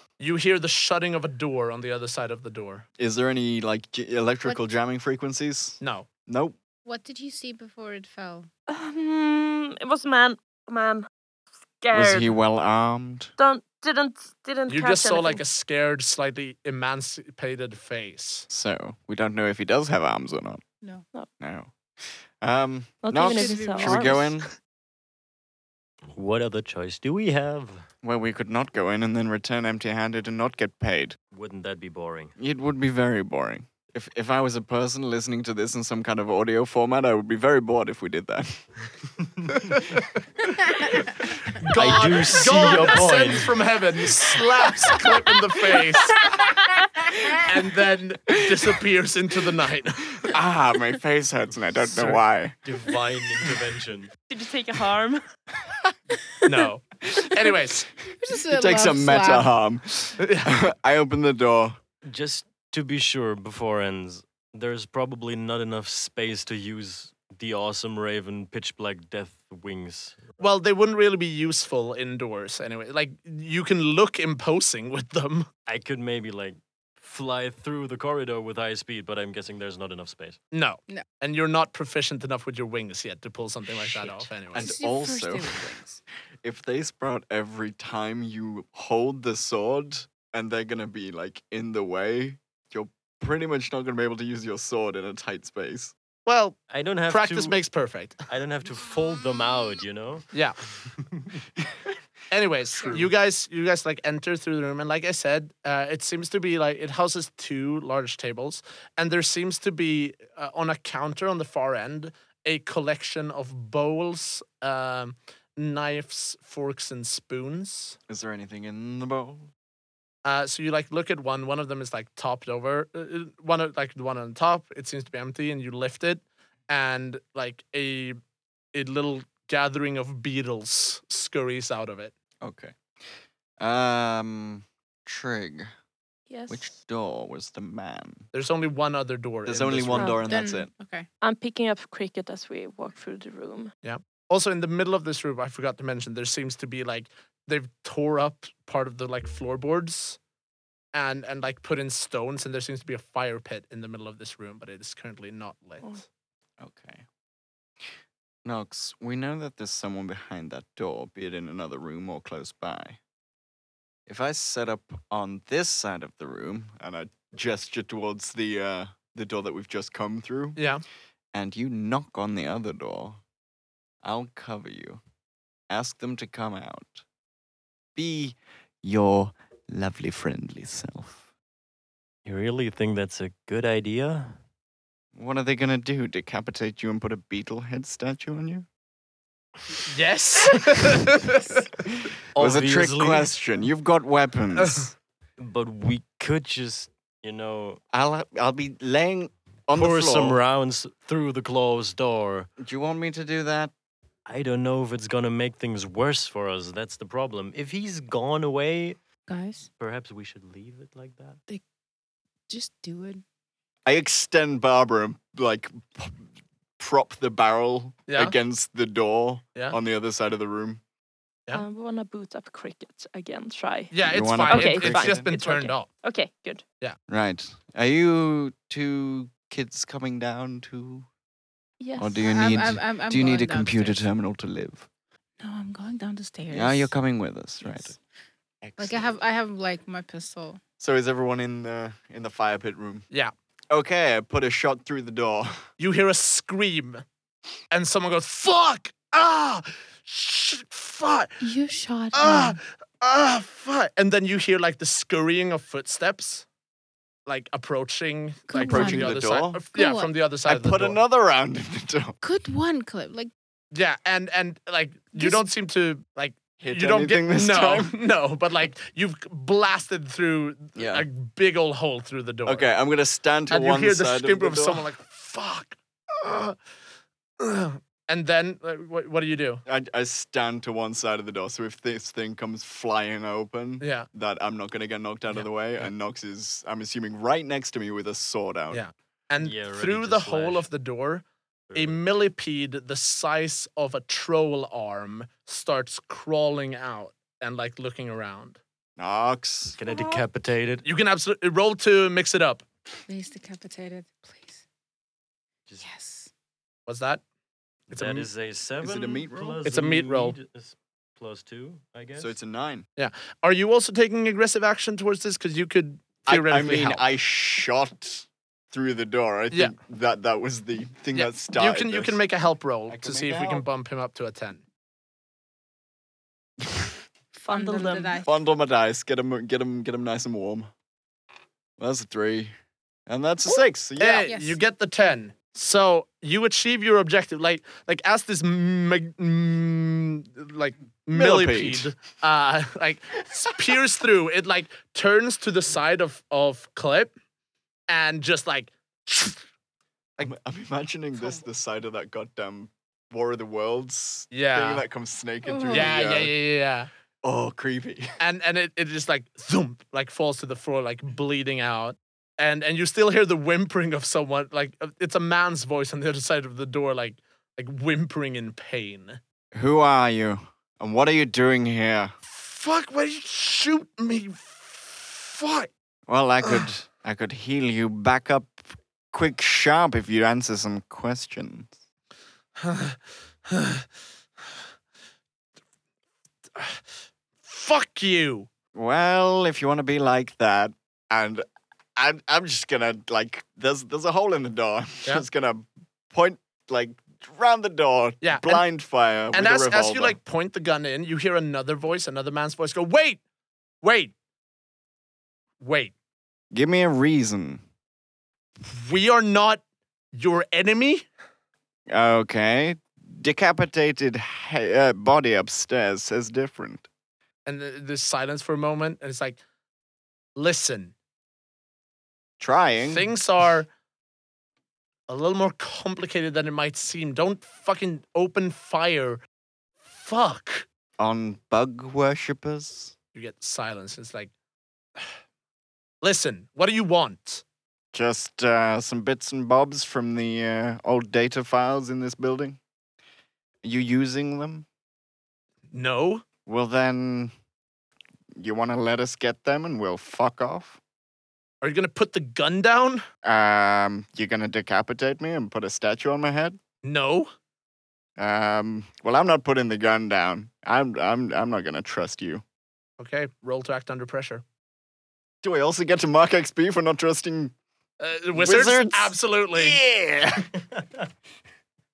You hear the shutting of a door on the other side of the door. Is there any like j- electrical jamming frequencies? No, Nope. What did you see before it fell? Um, it was a man. A man. Was Scared. he well armed? Don't didn't didn't. you catch just saw like a anything. scared, slightly emancipated face. So we don't know if he does have arms or not. No. No. No. Um. Not Nox, even if it's Should should we go in? What other choice do we have? Well, we could not go in and then return empty-handed and not get paid. Wouldn't that be boring? It would be very boring. If if I was a person listening to this in some kind of audio format, I would be very bored if we did that. I do see your sent point. from heaven slaps Clip in the face and then disappears into the night. ah, my face hurts and I don't know Sorry. why. Divine intervention. Did you take a harm? No. Anyways, Just It takes a love meta slap. harm. I open the door. Just to be sure, before ends, there's probably not enough space to use the awesome Raven pitch black death wings. well, they wouldn't really be useful indoors anyway. Like, you can look imposing with them. I could maybe like fly through the corridor with high speed, but I'm guessing there's not enough space. No. No. And you're not proficient enough with your wings yet to pull something like that off anyway. And This is your first also- day with wings. If they sprout every time you hold the sword and they're gonna be like in the way, you're pretty much not gonna be able to use your sword in a tight space. well, I don't have practice to, makes perfect. I don't have to fold them out, you know? Yeah. Anyways, True. you guys, you guys like enter through the room, and like I said, uh, it seems to be like it houses two large tables, and there seems to be uh, on a counter on the far end a collection of bowls, um, knives, forks, and spoons. Is there anything in the bowl? Uh, so you like look at one. One of them is like topped over. uh, uh, One of like the one on top. It seems to be empty, and you lift it, and like a a little gathering of beetles scurries out of it. Okay. Um, Trig. Yes. Which door was the man? There's only one other door. There's in only this one room. door and that's Then- it. Okay. I'm picking up cricket as we walk through the room. Also, in the middle of this room, I forgot to mention there seems to be like they've tore up part of the like floorboards, and and like put in stones, and there seems to be a fire pit in the middle of this room, but it is currently not lit. Oh. Okay. Nox, we know that there's someone behind that door, be it in another room or close by. If I set up on this side of the room and I gesture towards the uh, the door that we've just come through, Yeah. and you knock on the other door, I'll cover you. Ask them to come out. Be your lovely, friendly self. You really think that's a good idea? What are they gonna do? Decapitate you and put a beetle head statue on you? Yes. It was a trick Obviously. question. You've got weapons. But we could just, you know, I'll I'll be laying on pour the floor. some rounds through the closed door. Do you want me to do that? I don't know if it's gonna make things worse for us. That's the problem. If he's gone away, Guys, perhaps we should leave it like that. just do it. I extend Barbara and like p- prop the barrel Yeah. against the door Yeah. on the other side of the room. Yeah. I Um, wanna boot up cricket again. Try. yeah, You it's wanna fine. Okay, It- it's it's fine. just been It's turned working. off. Okay, good. Right. Are you two kids coming down too? Yes. Or do you I'm- need I'm- I'm- I'm do you need a going computer downstairs. terminal to live? No, I'm going down the stairs. Yeah, you're coming with us, Yes. right? Like I have, I have like my pistol. So is everyone in the in the fire pit room? Yeah. Okay, I put a shot through the door. you hear a scream, and someone goes, "Fuck! Ah, sh- fuck! You shot. Hmm. Ah, ah, fuck!" And then you hear like the scurrying of footsteps, like approaching, Good like from Approaching the the other side. door? of- Yeah, Good from the other side. I of the put door. another round in the door. Good one, Clip. Like Yeah, and and like you This- don't seem to like Hit you don't get anything this no time? no, but like you've blasted through Yeah. a big old hole through the door. Okay, I'm gonna stand to and you one hear the side scream of, the of door. someone like fuck, Ugh. Ugh." and then uh, what, what do you do? I, I stand to one side of the door, so if this thing comes flying open, Yeah, that I'm not gonna get knocked out Yeah, of the way, yeah. and Nox is, I'm assuming, right next to me with a sword out. Yeah. and Yeah, ready through to the slash. hole of the door, a millipede the size of a troll arm starts crawling out and like looking around. Nox. Can I decapitate it? You can absolutely roll to mix it up. please decapitate it, please. Just- Yes. What's that? It's a That m- is a seven. meat roll? plus It's a meat roll. is plus two, I guess. So it's a nine. Are you also taking aggressive action towards this? Because you could I, theoretically I mean, help. I shot through the door. I Yeah. think that that was the thing Yeah, that started. you can you can this. make a help roll I to can see make if a we can help. bump him up to a ten. Fondle Fondle the them. dice. Fondle my dice. Get them, get them, get them nice and warm. That's a three, and that's a six. so yeah. Eh, Yes. you get the ten. So you achieve your objective. Like like as this mag- mm, like millipede, Millipede. uh, like s- peers through. It like turns to the side of of clip, and just like I'm, I'm imagining this the side of that goddamn War of the Worlds yeah. thing that comes snaking through. Ooh. the, yeah, uh, yeah, yeah, yeah, yeah, Oh, creepy. and and it, it just like thump, like falls to the floor, like bleeding out, and and you still hear the whimpering of someone, like uh, it's a man's voice on the other side of the door, like like whimpering in pain. Who are you, and what are you doing here? Fuck, why did you shoot me? Fuck. Well, I could I could heal you back up quick sharp if you answer some questions. Fuck you. Well, if you want to be like that, and I'm I'm just gonna like there's there's a hole in the door. I'm Yeah. Just gonna point like round the door, Yeah, and- blind fire. And with as, as a you revolver. like point the gun in, you hear another voice, another man's voice go, wait, wait, wait. give me a reason. We are not your enemy. Okay, decapitated he- uh, body upstairs says different. And th- there's silence for a moment. And it's like, listen, Trying. things are a little more complicated than it might seem. Don't fucking open fire. Fuck. on bug worshippers. you get silence. It's like, listen, what do you want? Just uh, some bits and bobs from the uh, old data files in this building. Are you using them? No, Well, then, you want to let us get them and we'll fuck off? are you gonna put the gun down? Um, you're going to decapitate me and put a statue on my head? No, Um, well, I'm not putting the gun down. I'm, I'm, I'm not going to trust you. okay. Roll to act under pressure. Do I also get to mark XP for not trusting? Uh, wizards? Wizards? absolutely. Yeah.